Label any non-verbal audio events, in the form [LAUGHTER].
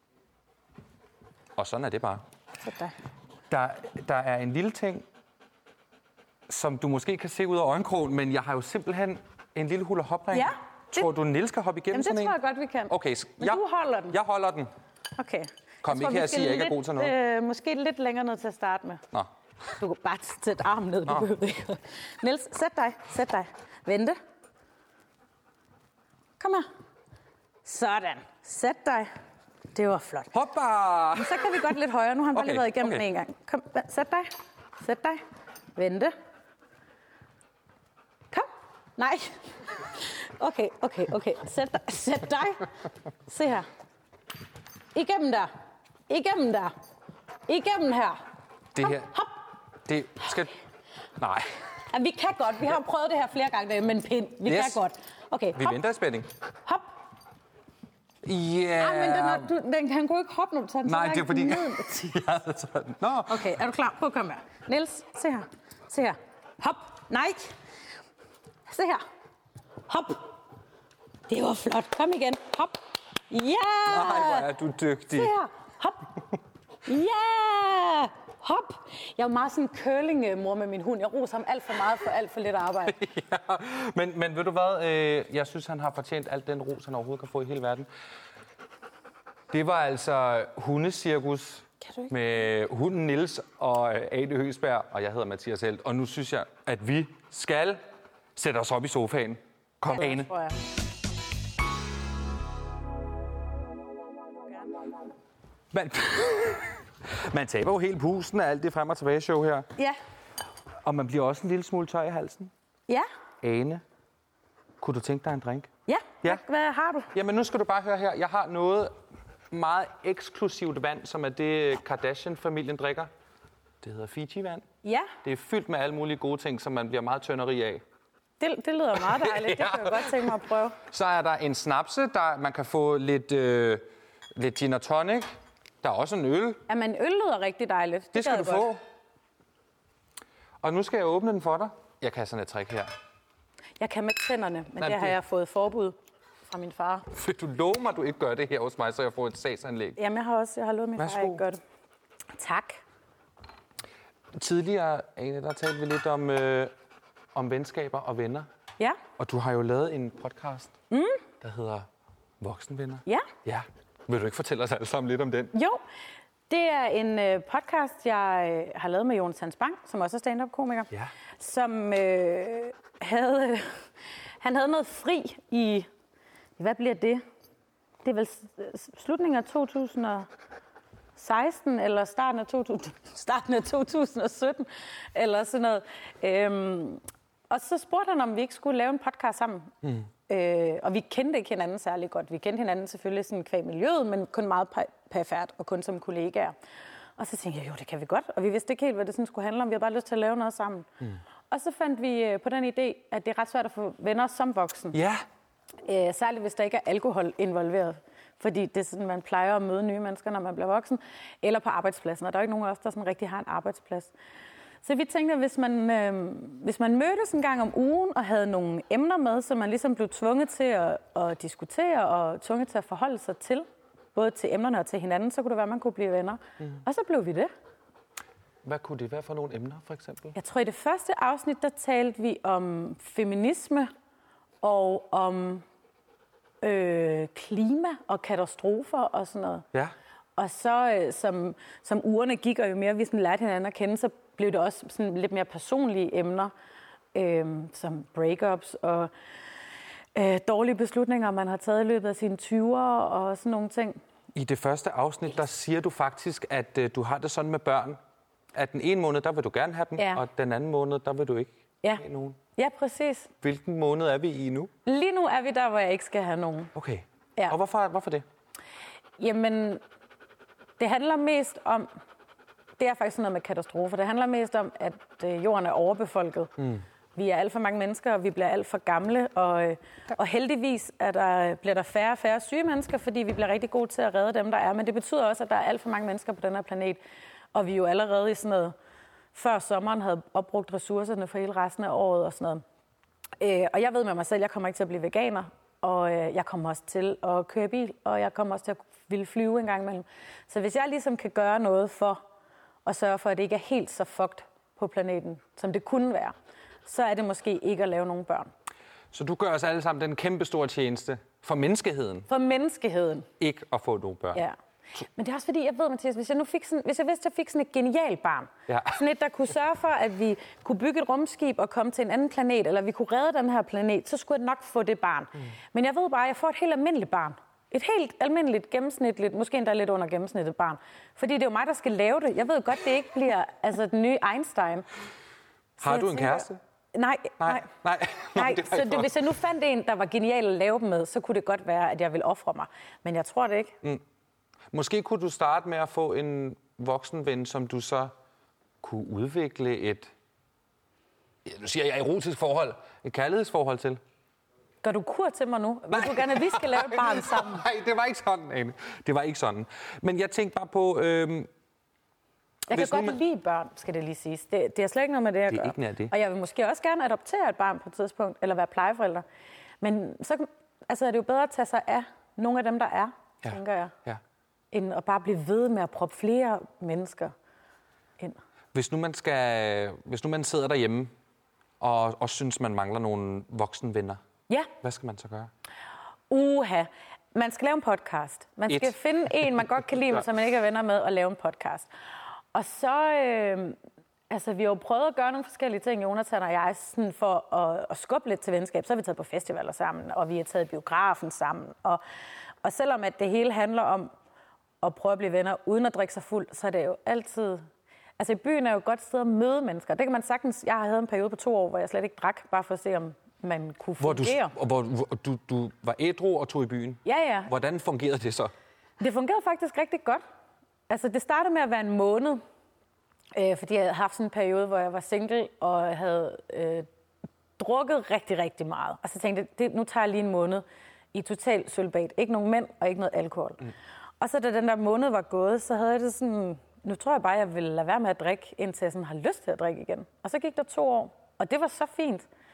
Og sådan er det bare. Sådan. Der, der er en lille ting, som du måske kan se ud af øjenkrogen, men jeg har jo simpelthen en lille hula hopring. Ja, det- Tror du, Niels skal hoppe igennem Jamen, det sådan en? tror jeg godt, vi kan. Okay, s- Men du holder den. Jeg holder den. Okay. Kom tror, ikke her vi og sig, skal jeg ikke er lidt, god til noget. Øh, måske lidt længere ned til at starte med. Nå. Du kan bare sætte armen ned, du Nå. behøver ikke. Niels, sæt dig, sæt dig. Vente. Kom her. Sådan. Sæt dig. Det var flot. Hoppa! Så kan vi godt lidt højere. Nu har han bare Okay, lige været igennem okay. okay. en gang. Kom, hva- sæt dig. Sæt dig. Vente. Kom. Nej. Okay, okay, okay. Sæt dig. Sæt dig. Se her. Igennem der. Igennem der. Igennem her. Det Kom, her, hop. det skal... Nej, Ja, vi kan godt. Vi har jo prøvet det her flere gange derhjemme med en pind. Vi Yes. kan godt. Okay, vi hop, venter i spænding. hop. Ja, Ej, Ah, men den, er, du, den, han kunne ikke hoppe, når du tager den så Øhm. Nej, det er langt [LAUGHS] fordi... ned. jeg havde sådan... Nå, Okay, er du klar? Prøv at komme her. Niels, se her. Se her. Hop. Nej. Se her. Hop. Det var flot. Kom igen. Hop. Ja! nej, hvor er du dygtig. Se her. Hop. Ja! Hop. Jeg er jo meget sådan en curlingmor med min hund. Jeg roser ham alt for meget for alt for lidt arbejde. [LAUGHS] Ja, men, men ved du hvad, øh, jeg synes, han har fortjent alt den ros, han overhovedet kan få i hele verden. Det var altså hundecirkus Kan du ikke? med hunden Nils og øh, Ane Høgsberg, og jeg hedder Mathias Helt. Og nu synes jeg, at vi skal sætte os op i sofaen. Kom, ja, Ane. Tror jeg. Man, [LAUGHS] man taber jo hele pusten af alt det frem- og tilbage-show her. Ja. Og man bliver også en lille smule tør i halsen. Ja. Ane, kunne du tænke dig en drink? Ja. Ja. Hvad, hvad har du? Jamen, nu skal du bare høre her. Jeg har noget meget eksklusivt vand, som er det Kardashian-familien drikker. Det hedder Fiji-vand. Ja. Det er fyldt med alle mulige gode ting, som man bliver meget tønderi af. Det, det lyder meget dejligt. [LAUGHS] Det kan jeg godt tænke mig at prøve. Så er der en snapse, der man kan få lidt, øh, lidt gin og tonic. Der er også en øl. Det, Ja, men øl lyder rigtig dejligt. Det, det skal gad du jeg få. Og nu skal jeg åbne den for dig. Jeg kan sådan et trick her. Jeg kan med tænderne, men Nej, Nej, det har det- jeg fået forbud fra min far. Vil du love mig, at du ikke gør det her hos mig, så jeg får et sagsanlæg? Jamen, jeg har også jeg har lovet min far, at jeg Værsgo. ikke gør det. Tak. Tidligere, Ane, der talte vi lidt om, øh, om venskaber og venner. Ja, Og du har jo lavet en podcast, mm. der hedder Voksenvenner. ja. Ja. Vil du ikke fortælle os alle sammen lidt om den? Jo, det er en øh, podcast, jeg øh, har lavet med Jonas Hans Bang, som også er stand-up-komiker, Ja. som øh, havde, [LAUGHS] øh, han havde noget fri i, hvad bliver det? Det er vel s- s- slutningen af 2016, eller starten af, 2000, [LAUGHS] starten af 2017, eller sådan noget. Øhm, og så spurgte han, om vi ikke skulle lave en podcast sammen. Mm. Øh, og vi kendte ikke hinanden særlig godt. Vi kendte hinanden selvfølgelig sådan kvæg miljøet, men kun meget pa- perfekt og kun som kollegaer. Og så tænkte jeg, jo, det kan vi godt. Og vi vidste ikke helt, hvad det sådan skulle handle om. Vi havde bare lyst til at lave noget sammen. Mm. Og så fandt vi øh, på den idé, at det er ret svært at få venner som voksen. Ja. Øh, særligt hvis der ikke er alkohol involveret. Fordi det er sådan, man plejer at møde nye mennesker, når man bliver voksen. Eller på arbejdspladsen. Og der er jo ikke nogen af os, der sådan rigtig har en arbejdsplads. Så vi tænkte, at hvis man, øh, hvis man mødtes en gang om ugen og havde nogle emner med, som man ligesom blev tvunget til at, at diskutere og tvunget til at forholde sig til, både til emnerne og til hinanden, så kunne det være, at man kunne blive venner. Mm. Og så blev vi det. Hvad kunne det være for nogle emner, for eksempel? Jeg tror, i det første afsnit, der talte vi om feminisme og om øh, klima og katastrofer og sådan noget. Ja. Og så, øh, som, som ugerne gik, og jo mere vi sådan lærte hinanden at kende, så blev det også sådan lidt mere personlige emner, øh, som breakups og øh, dårlige beslutninger, man har taget i løbet af sine 20'er og sådan nogle ting. I det første afsnit, der siger du faktisk, at øh, du har det sådan med børn, at den ene måned, der vil du gerne have dem, Ja. og den anden måned, der vil du ikke Ja. have nogen. Ja, præcis. Hvilken måned er vi i nu? Lige nu er vi der, hvor jeg ikke skal have nogen. Okay. Ja. Og hvorfor, hvorfor det? Jamen, det handler mest om... Det er faktisk sådan noget med katastrofer. Det handler mest om, at øh, jorden er overbefolket. Mm. Vi er alt for mange mennesker, og vi bliver alt for gamle, og, øh, og heldigvis er der, bliver der færre og færre syge mennesker, fordi vi bliver rigtig gode til at redde dem, der er. Men det betyder også, at der er alt for mange mennesker på den her planet, og vi er jo allerede i sådan noget, før sommeren havde opbrugt ressourcerne for hele resten af året og sådan noget. Øh, og jeg ved med mig selv, at jeg kommer ikke til at blive veganer, og øh, jeg kommer også til at køre bil, og jeg kommer også til at ville flyve en gang imellem. Så hvis jeg ligesom kan gøre noget for at sørge for, at det ikke er helt så fucked på planeten, som det kunne være, så er det måske ikke at lave nogen børn. Så du gør os alle sammen den kæmpe store tjeneste for menneskeheden, For menneskeheden, ikke at få nogle børn. ja. Men det er også fordi, jeg ved, Mathias, hvis jeg nu fik sådan, hvis jeg vidste, at jeg fik sådan et genialt barn, Ja. sådan et, der kunne sørge for, at vi kunne bygge et rumskib og komme til en anden planet, eller vi kunne redde den her planet, så skulle jeg nok få det barn. Mm. Men jeg ved bare, at jeg får et helt almindeligt barn. Et helt almindeligt, gennemsnitligt, måske endda lidt under gennemsnittet barn. Fordi det er jo mig, der skal lave det. Jeg ved godt, det ikke bliver altså, den nye Einstein. Så Har jeg du en tænker- kæreste? Nej, [LAUGHS] nej. Nej, Nej, det har så jeg det, fået. hvis jeg nu fandt en, der var genial at lave dem med, så kunne det godt være, at jeg ville ofre mig. Men jeg tror det ikke. Måske kunne du starte med at få en voksenven, som du så kunne udvikle et, ja, nu siger jeg erotisk forhold, et kærlighedsforhold til. Gør du kur til mig nu? Vil du gerne, at vi skal lave et [LAUGHS] barn sammen? Nej, det var ikke sådan, Ane. Det var ikke sådan. Men jeg tænkte bare på, øhm, Jeg kan Hvis nu godt man- lide børn, skal det lige siges. Det, det er slet ikke noget med det, jeg Det er gør. ikke nær det. Og jeg vil måske også gerne adoptere et barn på et tidspunkt, eller være plejeforælder. Men så kan- altså, er det jo bedre at tage sig af nogle af dem, der er, Ja. ja. tænker jeg, ja, end at bare blive ved med at proppe flere mennesker ind. hvis, nu man skal, hvis nu man sidder derhjemme og, og synes, man mangler nogle voksenvenner, Ja, hvad skal man så gøre? Uha. Man skal lave en podcast. Man Et. skal Et. finde en, man godt [LAUGHS] kan lide, men som man ikke er venner med, og lave en podcast. Og så... Øh, altså, vi har jo prøvet at gøre nogle forskellige ting, Jonathan og jeg, sådan for at, at skubbe lidt til venskab. Så har vi taget på festivaler sammen, og vi har taget i biografen sammen. Og, og selvom at det hele handler om at prøve at blive venner uden at drikke sig fuld, så er det jo altid... Altså, byen er jo et godt sted at møde mennesker. Det kan man sagtens... Jeg havde en periode på to år, hvor jeg slet ikke drak, bare for at se, om man kunne Hvor du, fungere. og hvor, hvor du, du var ædru og tog i byen. Ja, ja. Hvordan fungerede det så? Det fungerede faktisk rigtig godt. Altså, det startede med at være en måned, øh, fordi jeg havde haft sådan en periode, hvor jeg var single og havde øh, drukket rigtig, rigtig meget. Og så tænkte jeg, det, nu tager jeg lige en måned i total sølvbad. Ikke nogen mænd og ikke noget alkohol. Mm. Og så da den der måned var gået, så havde jeg det sådan, nu tror jeg bare, jeg vil lade være med at drikke, indtil jeg sådan har lyst til at drikke igen. Og så gik der to år, og det var så fint.